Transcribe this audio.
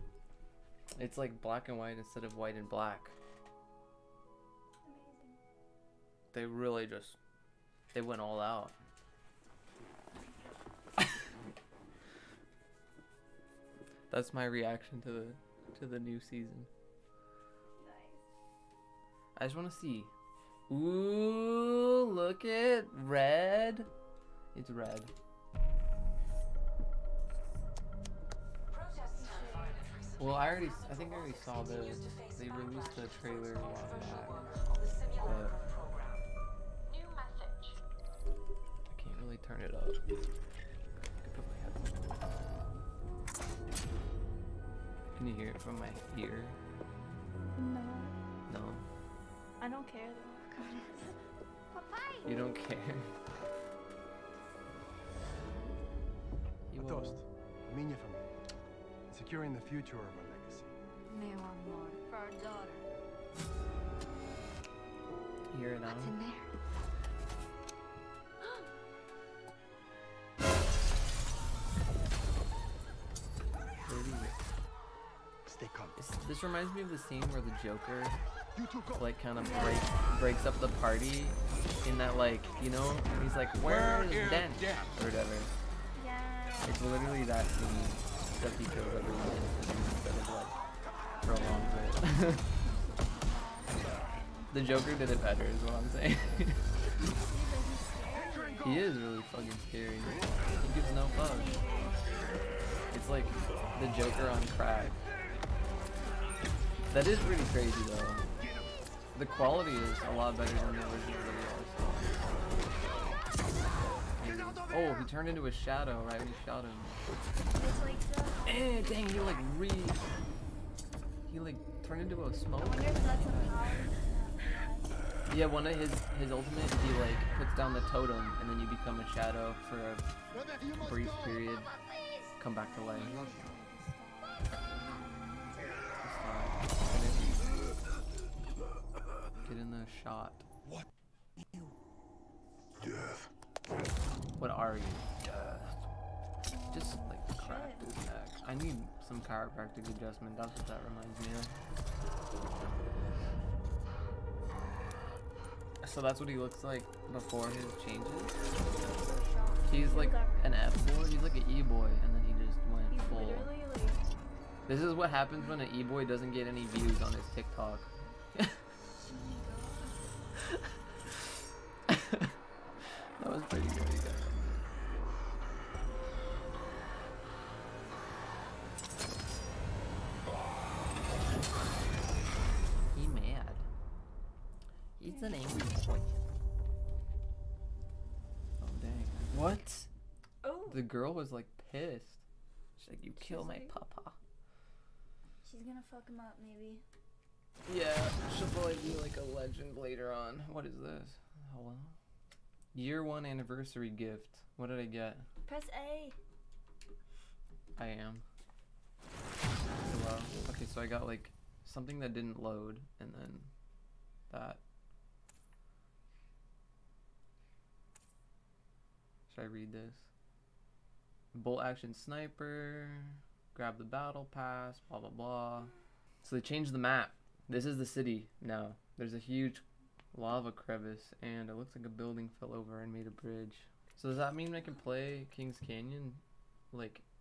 It's like black and white instead of white and black. Amazing. They really just they went all out. That's my reaction to the to the new season. Nice. I just want to see. Ooh, look at red. It's red. Well, I already, I think I already saw the, they released the trailer a while back, but I can't really turn it up. I could put my headphones on. Can you hear it from my ear? No. No, I don't care though. Papaya. you don't care. You A will- toast. A minha família. Securing the future of our legacy. Meu amor, for our daughter. You hear it now? What's in there? Stay calm. This, this reminds me of the scene where the Joker You two go. like kind of break, breaks up the party in that like you know he's like where is Dan or whatever. Yeah. It's literally that scene he kills everyone instead of like the Joker did it better is what I'm saying. he is really fucking scary. He gives no fuck. It's like the Joker on crack. That is pretty crazy though. The quality is a lot better than the original video. Oh, he turned into a shadow right when he shot him. It's like the. Eh, dang, he like re... He like turned into a smoke. I wonder if that's a power. that Yeah, one of his his ultimate, he like puts down the totem, and then you become a shadow for a brief period. Come back to life. Get in the shot. What? You. Death. What are you? Death. Just like cracked his neck. I need some chiropractic adjustment. That's what that reminds me of. So that's what he looks like before his changes. He's like an F boy. He's like an E boy, and then he just went He's full. literally. This is what happens when an E boy doesn't get any views on his TikTok. Oh that was pretty good. He's an angry boy. Oh dang. What? Oh. The girl was like pissed. She's like, you kill my like- papa. She's gonna fuck him up, maybe. Yeah, she'll probably be like a legend later on. What is this? Hello? Year one anniversary gift. What did I get? Press A. I am. Hello. Okay, so I got like something that didn't load and then that. I read this? Bolt action sniper. Grab the battle pass. Blah blah blah. So they changed the map. This is the city now. There's a huge lava crevice and it looks like a building fell over and made a bridge. So does that mean I can play Kings Canyon like